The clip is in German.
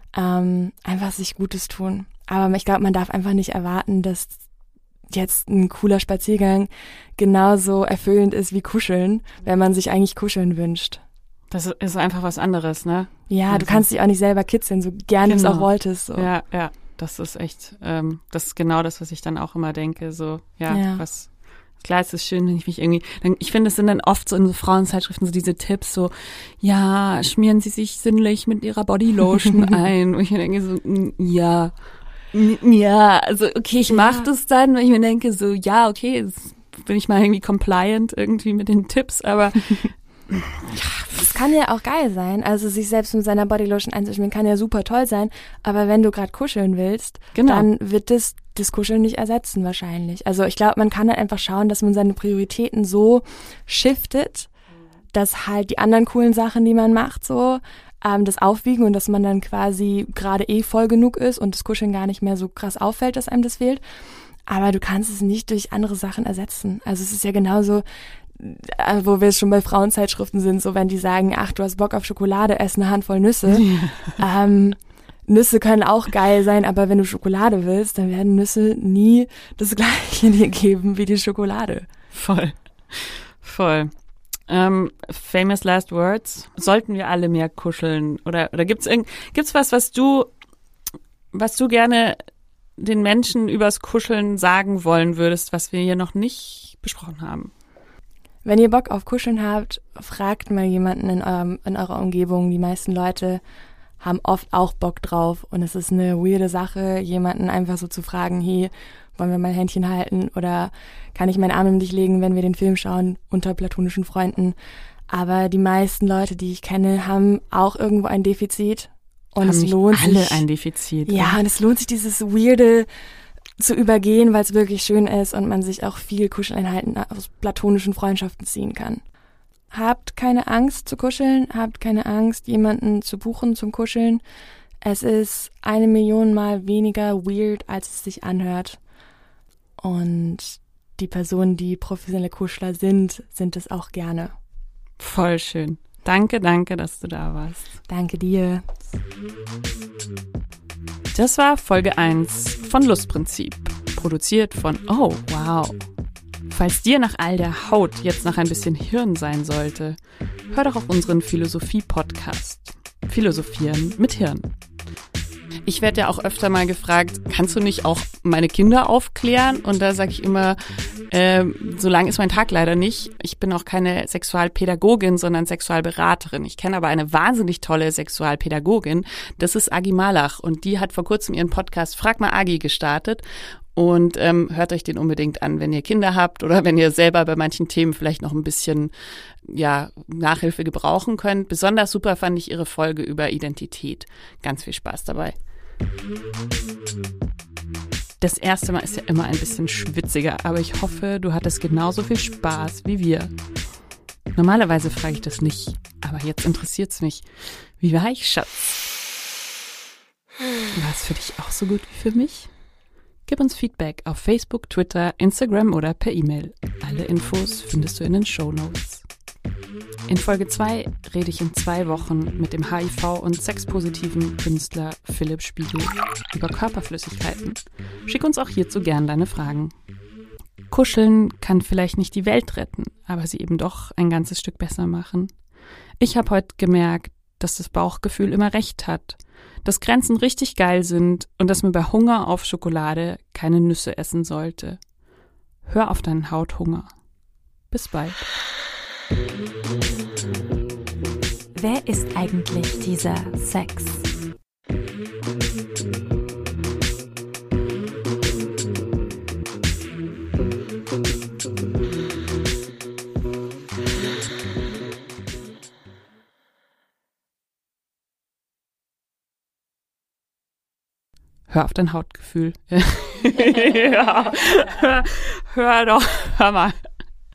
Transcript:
ähm, einfach sich Gutes tun. Aber ich glaube, man darf einfach nicht erwarten, dass jetzt ein cooler Spaziergang genauso erfüllend ist wie Kuscheln, wenn man sich eigentlich Kuscheln wünscht. Das ist einfach was anderes, ne? Ja, also. du kannst dich auch nicht selber kitzeln, so gerne genau. du es auch wolltest. So. Ja, ja das ist echt, ähm, das ist genau das, was ich dann auch immer denke. So, ja, ja. was klar, es ist schön, wenn ich mich irgendwie, dann, ich finde, es sind dann oft so in so Frauenzeitschriften so diese Tipps, so, ja, schmieren Sie sich sinnlich mit Ihrer Bodylotion ein. Und ich mir denke so, ja, ja, also okay, ich mache ja. das dann, weil ich mir denke so, ja, okay, bin ich mal irgendwie compliant irgendwie mit den Tipps, aber das kann ja auch geil sein. Also sich selbst mit seiner Bodylotion einzuschmieren kann ja super toll sein. Aber wenn du gerade kuscheln willst, genau. dann wird das das Kuscheln nicht ersetzen wahrscheinlich. Also ich glaube, man kann halt einfach schauen, dass man seine Prioritäten so shiftet, dass halt die anderen coolen Sachen, die man macht, so ähm, das aufwiegen und dass man dann quasi gerade eh voll genug ist und das Kuscheln gar nicht mehr so krass auffällt, dass einem das fehlt. Aber du kannst es nicht durch andere Sachen ersetzen. Also es ist ja genauso, wo wir schon bei Frauenzeitschriften sind, so wenn die sagen, ach, du hast Bock auf Schokolade, ess eine Handvoll Nüsse. ähm, Nüsse können auch geil sein, aber wenn du Schokolade willst, dann werden Nüsse nie das gleiche dir geben wie die Schokolade. Voll. Voll. Ähm, famous last words. Sollten wir alle mehr kuscheln? Oder, oder gibt's irgend, gibt's was, was du, was du gerne den Menschen übers Kuscheln sagen wollen würdest, was wir hier noch nicht besprochen haben? Wenn ihr Bock auf Kuscheln habt, fragt mal jemanden in, eurem, in eurer Umgebung. Die meisten Leute haben oft auch Bock drauf und es ist eine weirde Sache, jemanden einfach so zu fragen, hey, wollen wir mal Händchen halten oder kann ich meinen Arm um dich legen, wenn wir den Film schauen unter platonischen Freunden. Aber die meisten Leute, die ich kenne, haben auch irgendwo ein Defizit und haben es lohnt alle sich. ein Defizit. Ja, und es lohnt sich dieses weirde zu übergehen, weil es wirklich schön ist und man sich auch viel Kuscheleinheiten aus platonischen Freundschaften ziehen kann. Habt keine Angst zu kuscheln, habt keine Angst, jemanden zu buchen zum Kuscheln. Es ist eine Million Mal weniger weird, als es sich anhört. Und die Personen, die professionelle Kuschler sind, sind es auch gerne. Voll schön. Danke, danke, dass du da warst. Danke dir. Das war Folge 1 von Lustprinzip, produziert von Oh, wow. Falls dir nach all der Haut jetzt noch ein bisschen Hirn sein sollte, hör doch auf unseren Philosophie-Podcast. Philosophieren mit Hirn. Ich werde ja auch öfter mal gefragt, kannst du nicht auch meine Kinder aufklären? Und da sage ich immer, Ähm, so lang ist mein Tag leider nicht. Ich bin auch keine Sexualpädagogin, sondern Sexualberaterin. Ich kenne aber eine wahnsinnig tolle Sexualpädagogin. Das ist Agi Malach und die hat vor kurzem ihren Podcast Frag mal Agi gestartet. Und ähm, hört euch den unbedingt an, wenn ihr Kinder habt oder wenn ihr selber bei manchen Themen vielleicht noch ein bisschen ja, Nachhilfe gebrauchen könnt. Besonders super fand ich ihre Folge über Identität. Ganz viel Spaß dabei. Das erste Mal ist ja immer ein bisschen schwitziger, aber ich hoffe, du hattest genauso viel Spaß wie wir. Normalerweise frage ich das nicht, aber jetzt interessiert es mich. Wie war ich, Schatz? War es für dich auch so gut wie für mich? Gib uns Feedback auf Facebook, Twitter, Instagram oder per E-Mail. Alle Infos findest du in den Show Notes. In Folge 2 rede ich in zwei Wochen mit dem HIV- und sexpositiven Künstler Philipp Spiegel über Körperflüssigkeiten. Schick uns auch hierzu gern deine Fragen. Kuscheln kann vielleicht nicht die Welt retten, aber sie eben doch ein ganzes Stück besser machen. Ich habe heute gemerkt, dass das Bauchgefühl immer recht hat, dass Grenzen richtig geil sind und dass man bei Hunger auf Schokolade keine Nüsse essen sollte. Hör auf deinen Hauthunger. Bis bald. Wer ist eigentlich dieser Sex? Hör auf dein Hautgefühl. ja. hör, hör doch, hör mal.